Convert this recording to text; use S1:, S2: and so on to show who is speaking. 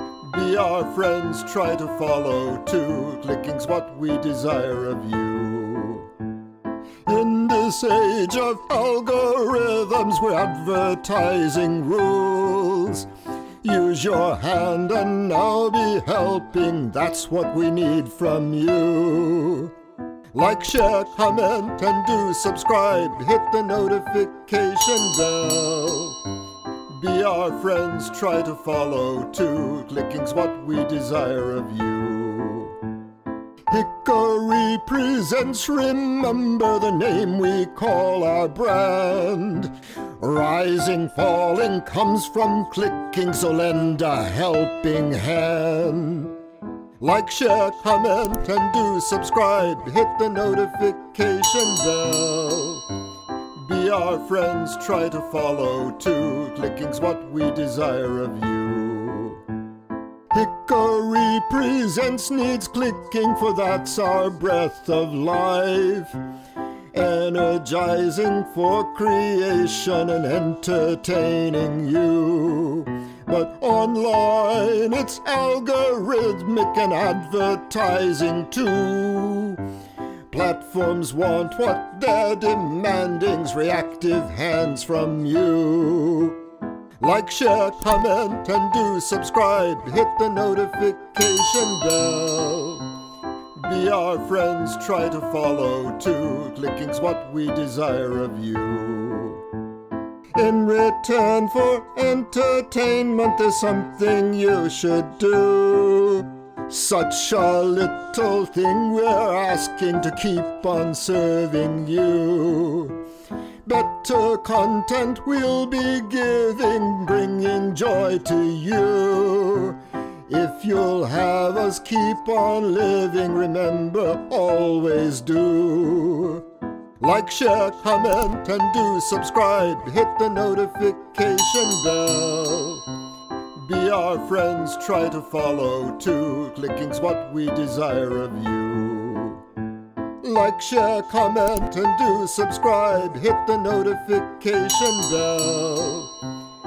S1: Be our friends, try to follow too. Clicking's what we desire of you. In this age of algorithms, we're advertising rules. Use your hand and I'll be helping. That's what we need from you. Like, share, comment, and do subscribe. Hit the notification bell. Be our friends, try to follow too. Clicking's what we desire of you. Hickory presents, remember the name we call our brand. Rising, falling comes from clicking, so lend a helping hand. Like, share, comment, and do subscribe. Hit the notification bell. Be our friends, try to follow too. Clicking's what we desire of you. Hickory presents needs clicking, for that's our breath of life. Energizing for creation and entertaining you. But online it's algorithmic and advertising too. Platforms want what they're demanding's reactive hands from you. Like, share, comment, and do subscribe. Hit the notification bell. Be our friends, try to follow too. Clicking's what we desire of you. In return for entertainment, there's something you should do. Such a little thing we're asking to keep on serving you. Better content we'll be giving, bringing joy to you. If you'll have us keep on living, remember, always do. Like, share, comment, and do subscribe. Hit the notification bell. Be our friends, try to follow too. Clicking's what we desire of you. Like, share, comment, and do subscribe. Hit the notification bell.